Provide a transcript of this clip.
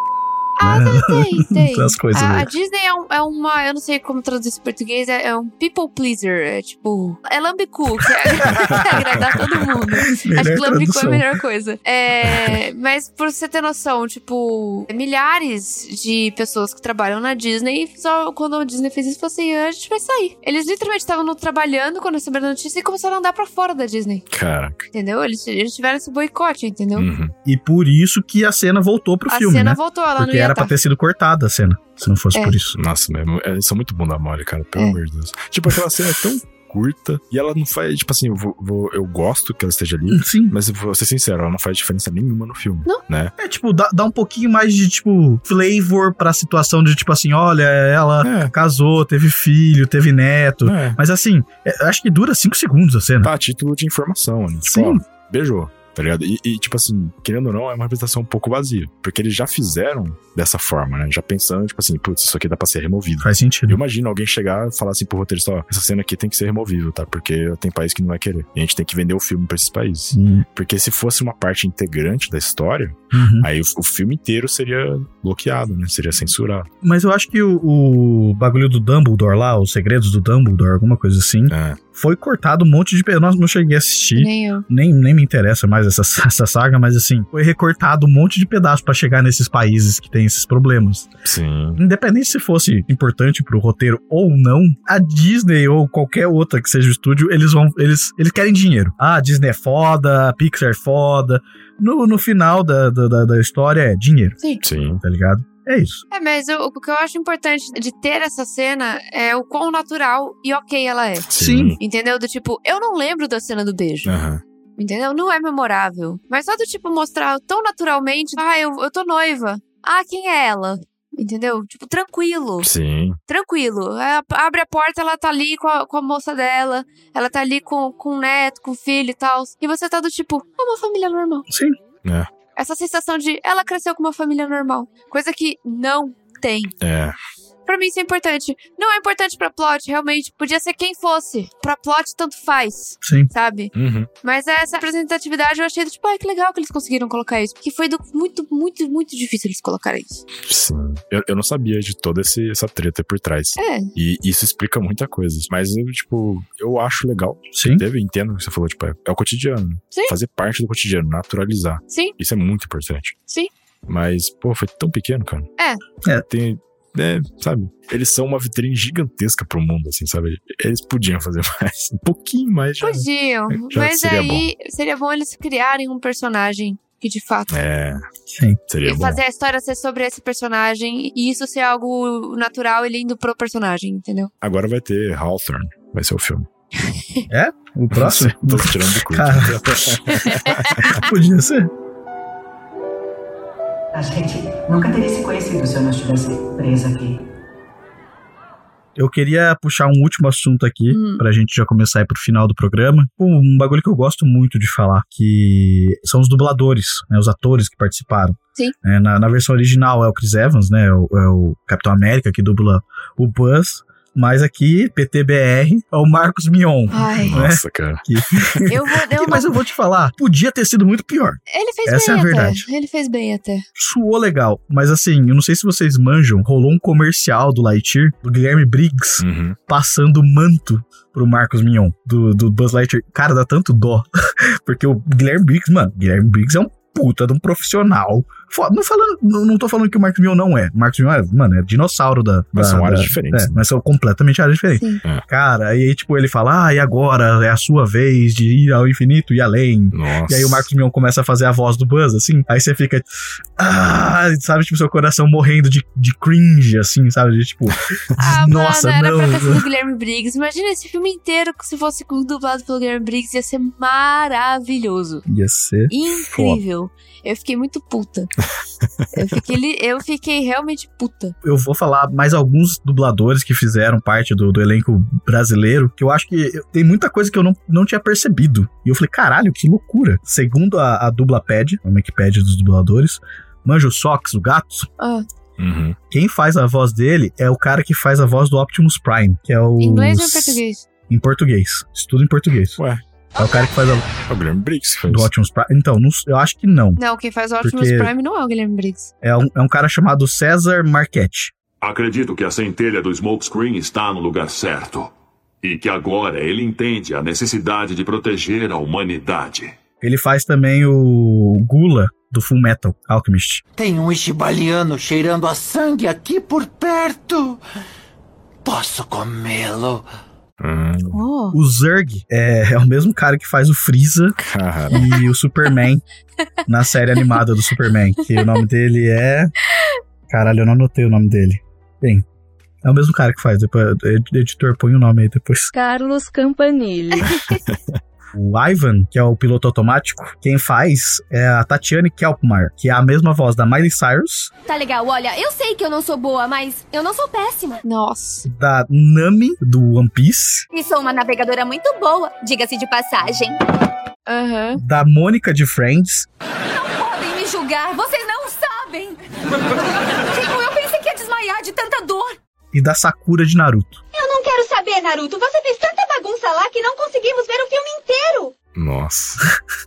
ah, não, tem, tem. Essas coisas né? a, aí. a Disney é, um- é uma, eu não sei como traduzir isso em português, é, é um people pleaser, é tipo, é lambicu, que é agradar todo mundo. Acho que lambico é a melhor coisa. É, mas por você ter noção, tipo, milhares de pessoas que trabalham na Disney, só quando a Disney fez isso, falou assim: a gente vai sair. Eles literalmente estavam no- trabalhando quando receberam a notícia e começaram a andar pra fora da Disney, Caraca. entendeu? Eles, eles tiveram esse boicote, entendeu? Uhum. E por isso que a cena voltou Hum, pro a filme, cena né? voltou, ela Porque não ia tá era estar. pra ter sido cortada a cena, se não fosse É. por isso. é Nossa, mesmo. É, são muito bunda mole, cara. Pelo É. amor de Deus. Tipo, aquela cena é tão curta. E ela não faz, tipo assim, eu, vou- vou- eu gosto que ela esteja ali. Sim. Mas eu vou ser sincero, ela não faz diferença nenhuma no filme. Não. Né? É, tipo, dá, dá um pouquinho mais de, tipo, flavor pra situação de, tipo assim, olha, ela É. casou, teve filho, teve neto. É. Mas assim, é- acho que dura 5 segundos a cena. Tá, título de informação, né? Tipo, Sim. ó, beijou, tá ligado? E, e, tipo assim, querendo ou não, é uma representação um pouco vazia. Porque eles já fizeram dessa forma, né? Já pensando, tipo assim, putz, isso aqui dá pra ser removido. Faz Eu sentido. imagino alguém chegar e falar assim pro roteirista, ó, essa cena aqui tem que ser removível, tá? Porque tem país que não vai querer. E a gente tem que vender o filme pra esses países. Sim. Porque se fosse uma parte integrante da história, Uhum. aí o, o filme inteiro seria bloqueado, né? Seria censurado. Mas eu acho que o, o bagulho do Dumbledore lá, os segredos do Dumbledore, alguma coisa assim, É. foi cortado um monte de. pe- Eu não, não cheguei a assistir. Nem eu. Nem, nem me interessa mais essa, essa saga, mas assim, foi recortado um monte de pedaço pra chegar nesses países que tem esses problemas. Sim. Independente se fosse importante pro roteiro ou não, a Disney ou qualquer outra que seja o estúdio, eles vão. Eles, eles querem dinheiro. Ah, a Disney é foda, a Pixar é foda. No, no final da, da, da- da história é dinheiro, Sim. tá ligado? É isso. É, mas eu- o que eu acho importante de ter essa cena é o quão natural e ok ela é. Sim. Entendeu? Do tipo, eu não lembro da cena do beijo. Aham. Entendeu? Não é memorável. Mas só do tipo mostrar tão naturalmente. Ah, eu, eu tô noiva. Ah, quem é ela? Entendeu? Tipo, tranquilo. Sim. Tranquilo. É, a- abre a porta, ela tá ali com a, com a moça dela. Ela tá ali com, com o neto, com o filho e tal. E você tá do tipo, é uma família normal. Sim. É. Essa sensação de ela cresceu com uma família normal. Coisa que não tem. É. Pra mim isso é importante. Não é importante pra plot, realmente. Podia ser quem fosse. Pra plot, tanto faz. Sim. Sabe? Uhum. Mas essa representatividade eu achei, tipo, ai, que legal que eles conseguiram colocar isso. Porque foi do- muito, muito, muito difícil eles colocarem isso. Sim. Eu, eu não sabia de toda esse- essa treta por trás. É. E isso explica muita coisa. Mas eu, tipo, eu acho legal. Sim. Deve, entendo o que você falou, tipo, é, é o cotidiano. Hum? Sim. Fazer parte do cotidiano, naturalizar. Sim. Isso é muito importante. Sim. Mas, pô, foi tão pequeno, cara. É. É. Tem. É, sabe? Eles são uma vitrine gigantesca pro mundo, assim, sabe? Eles podiam fazer mais. Um pouquinho mais já. Podiam. Já mas seria aí seria bom eles criarem um personagem que de fato. É, Sim. seria e bom. fazer a história ser sobre esse personagem e isso ser algo natural e lindo pro personagem, entendeu? Agora vai ter Hawthorne. Vai ser o filme. O próximo? Tô tirando do cu. Cara. Podia ser. A gente nunca teria se conhecido se eu não estivesse presa aqui. Eu queria puxar um último assunto aqui, Hum. pra gente já começar aí pro final do programa. Um bagulho que eu gosto muito de falar, que são os dubladores, né, os atores que participaram. Sim. É, na, na versão original é o Chris Evans, né, é o, é o Capitão América que dubla o Buzz, mas aqui, PTBR, é o Marcos Mion. Né? Ai, tipo, Nossa, cara. eu vou. Eu Mas não... eu vou te falar, podia ter sido muito pior. Ele fez Essa bem é a até. verdade. Ele fez bem até. Suou legal, mas assim, eu não sei se vocês manjam, rolou um comercial do Lightyear, do Guilherme Briggs, Uhum. passando manto pro Marcos Mignon, do, do Buzz Lightyear. Cara, dá tanto dó. Porque o Guilherme Briggs, mano, Guilherme Briggs é um puta de um profissional. Fo- Não, falando, não, não tô falando que o Marcos Mignon não é. O Marcos Mignon é, mano, é dinossauro da. Mas da- são áreas da- diferentes. é, né? mas são completamente áreas diferentes. Sim. É. Cara, e aí, tipo, ele fala: Ah, e agora é a sua vez de ir ao infinito e além. Nossa. E aí o Marcos Mion começa a fazer a voz do Buzz, assim. Aí você fica. Ah, sabe, tipo, seu coração morrendo de, de cringe, assim, sabe? De, tipo. Ah, nossa, mano, era pra não. ter sido o Guilherme Briggs. Imagina esse filme inteiro que se fosse com- dublado pelo Guilherme Briggs, ia ser maravilhoso. Ia ser. Incrível. Eu fiquei muito puta. Eu fiquei, li- eu fiquei realmente puta. eu vou falar mais alguns dubladores que fizeram parte do, do elenco brasileiro, que eu acho que eu- tem muita coisa que eu não, não tinha percebido. E eu falei, caralho, que loucura. Segundo a, a Dublapad, a Wikipedia dos dubladores, Manjo Sox, o gato, Ah, Uhum. quem faz a voz dele é o cara que faz a voz do Optimus Prime, que é o... em inglês ou em português? Em português. Estudo em português. Ué. É o cara que faz a voz O Guilherme Briggs fez. do Optimus Prime. Então, não- eu acho que não. Não, quem faz o Optimus Porque- Prime não é o Guilherme Briggs. É um, é um cara chamado César Marchetti. Acredito que a centelha do Smokescreen está no lugar certo. E que agora ele entende a necessidade de proteger a humanidade. Ele faz também o Gula do Full Metal Alchemist. Tem um ishibaliano cheirando a sangue aqui por perto. Posso comê-lo? Hum, Oh. O Zurg é, é o mesmo cara que faz o Freeza cara. e o Superman na série animada do Superman, que o nome dele é. Caralho, eu não anotei o nome dele. Bem, É o mesmo cara que faz, depois, editor, põe o nome aí depois. Carlos Campanile. o Ivan, que é o piloto automático, quem faz é a Tatiane Kelpmar, que é a mesma voz da Miley Cyrus. Tá legal, olha, eu sei que eu não sou boa, mas eu não sou péssima. Oh, Nossa. Da Nami, do One Piece. E sou uma navegadora muito boa, diga-se de passagem. Aham. Da Mônica de Friends. Não podem me julgar, vocês não sabem. Tipo, eu pensei que ia desmaiar de tanta dor. E da Sakura de Naruto. Eu não quero saber, Naruto. Você fez tanta bagunça lá que não conseguimos ver o filme inteiro. Nossa.